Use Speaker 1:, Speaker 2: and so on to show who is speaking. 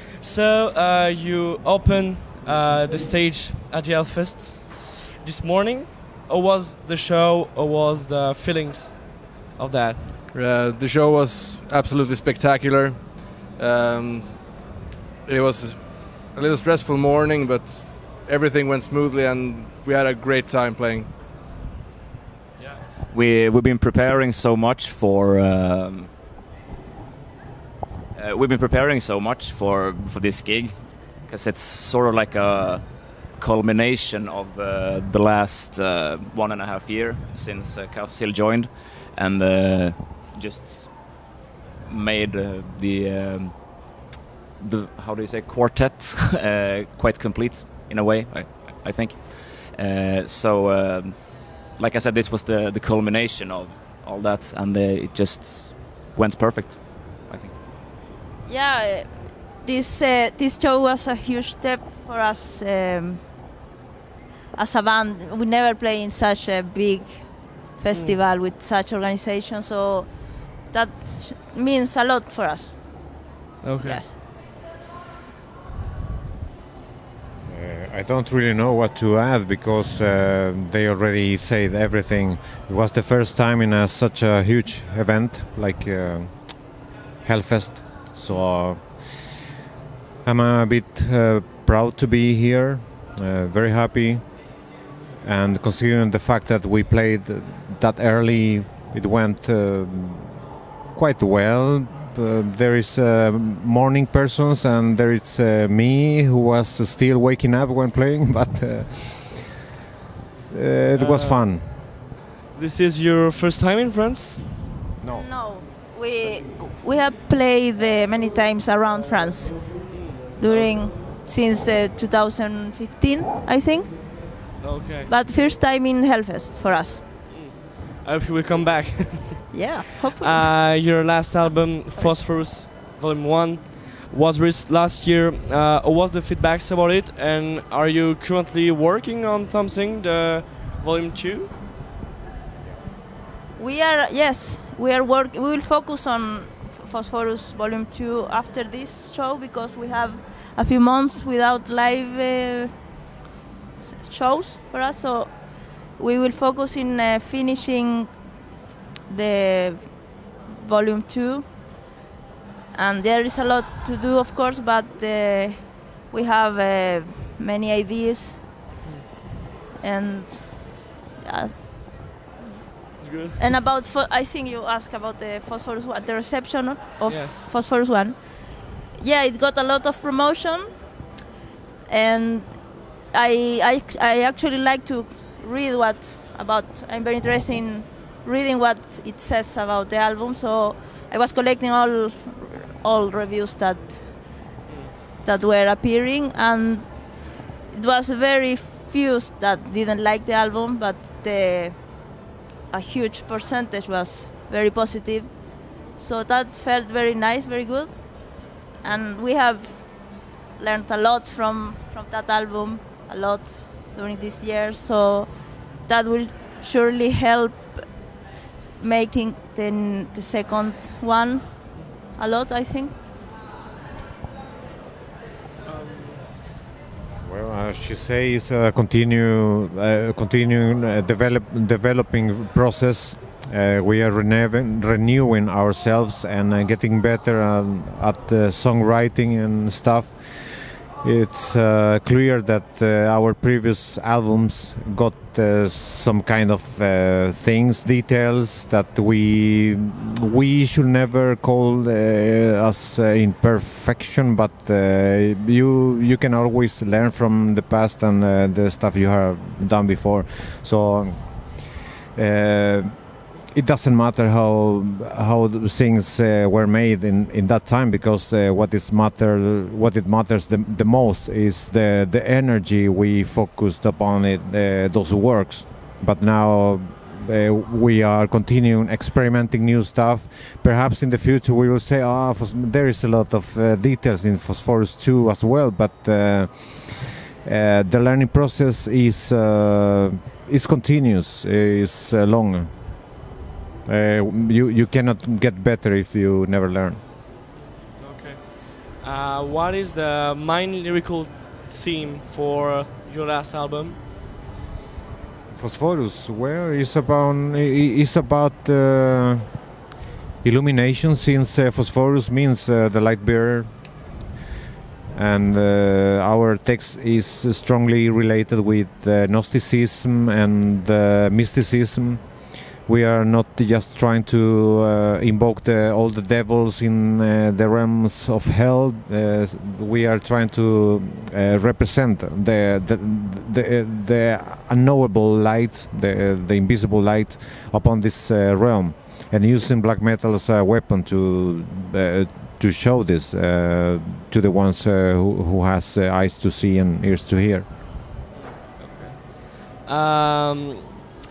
Speaker 1: so uh, you open uh, the stage at the Hellfest this morning. Or was the show or was the feelings of that?
Speaker 2: Uh, the show was absolutely spectacular. Um, it was a little stressful morning, but everything went smoothly and we had a great time playing.
Speaker 3: Yeah. We we've been preparing so much for. Um, uh, we've been preparing so much for for this gig because it's sort of like a culmination of uh, the last uh, one and a half year since uh, Kafsil joined, and uh, just made uh, the um, the how do you say quartet uh, quite complete in a way. I, I think uh, so. Um, like I said, this was the the culmination of all that, and it just went perfect. I think.
Speaker 4: Yeah, this uh, this show was a huge step for us um, as a band. We never played in such a big festival mm. with such organization, so that means a lot for us.
Speaker 1: Okay.
Speaker 4: Yes.
Speaker 5: Uh, I don't really know what to add because uh, they already said everything. It was the first time in a, such a huge event like uh, Hellfest, so uh, I'm a bit uh, proud to be here, uh, very happy, and considering the fact that we played that early, it went quite well. Uh, there is uh, morning persons and there is uh, me who was still waking up when playing, but it was fun.
Speaker 1: This is your first time in France?
Speaker 5: No.
Speaker 4: No, we we have played many times around France during since 2015, I think.
Speaker 1: Okay.
Speaker 4: But first time in Hellfest for us.
Speaker 1: I hope you will come back.
Speaker 4: Yeah, hopefully.
Speaker 1: Uh, your last album, Phosphorus Volume 1, was released last year. Uh, what was the feedbacks about it? And are you currently working on something, the Volume 2?
Speaker 4: We are, yes, we are work. We will focus on Phosphorus Volume 2 after this show because we have a few months without live uh, shows for us. So we will focus in uh, finishing the volume two. And there is a lot to do of course but uh, we have uh, many ideas. And. And about I think you asked about the phosphorus one the reception of
Speaker 1: yes.
Speaker 4: phosphorus one. Yeah it got a lot of promotion. And I, I, I actually like to read what about I'm very interested in reading what it says about the album. So I was collecting all all reviews that that were appearing, and it was very few that didn't like the album, but the a huge percentage was very positive. So that felt very nice, very good, and we have learned a lot from from that album, a lot during this year. So that will surely help making the, the second one a lot, I think.
Speaker 5: Well, as you say, it's a continue, uh, continuing uh, develop, developing process. Uh, we are renewing, renewing ourselves and uh, getting better at songwriting and stuff it's uh, clear that uh, our previous albums got uh, some kind of uh, things, details that we we should never call uh, us uh, imperfection, but you you can always learn from the past and the stuff you have done before. So it doesn't matter how how things uh, were made in, in that time because uh, what is matter what it matters the, the most is the the energy we focused upon it uh, those works but now uh, we are continuing experimenting new stuff perhaps in the future we will say oh there is a lot of uh, details in phosphorus 2 as well but uh, uh, the learning process is uh, is continuous, is uh, long. Uh, you you cannot get better if you never learn.
Speaker 1: Okay. Uh, what is the main lyrical theme for your last album?
Speaker 5: Phosphorus, where is about is about uh, illumination, since uh, phosphorus means uh, the light bearer, and uh, our text is strongly related with uh, Gnosticism and uh, mysticism. We are not just trying to uh, invoke the, all the devils in uh, the realms of hell. Uh, we are trying to uh, represent the the, the the unknowable light, the the invisible light upon this uh, realm, and using black metal as a weapon to uh, to show this to the ones who, who has eyes to see and ears to hear.
Speaker 1: Um,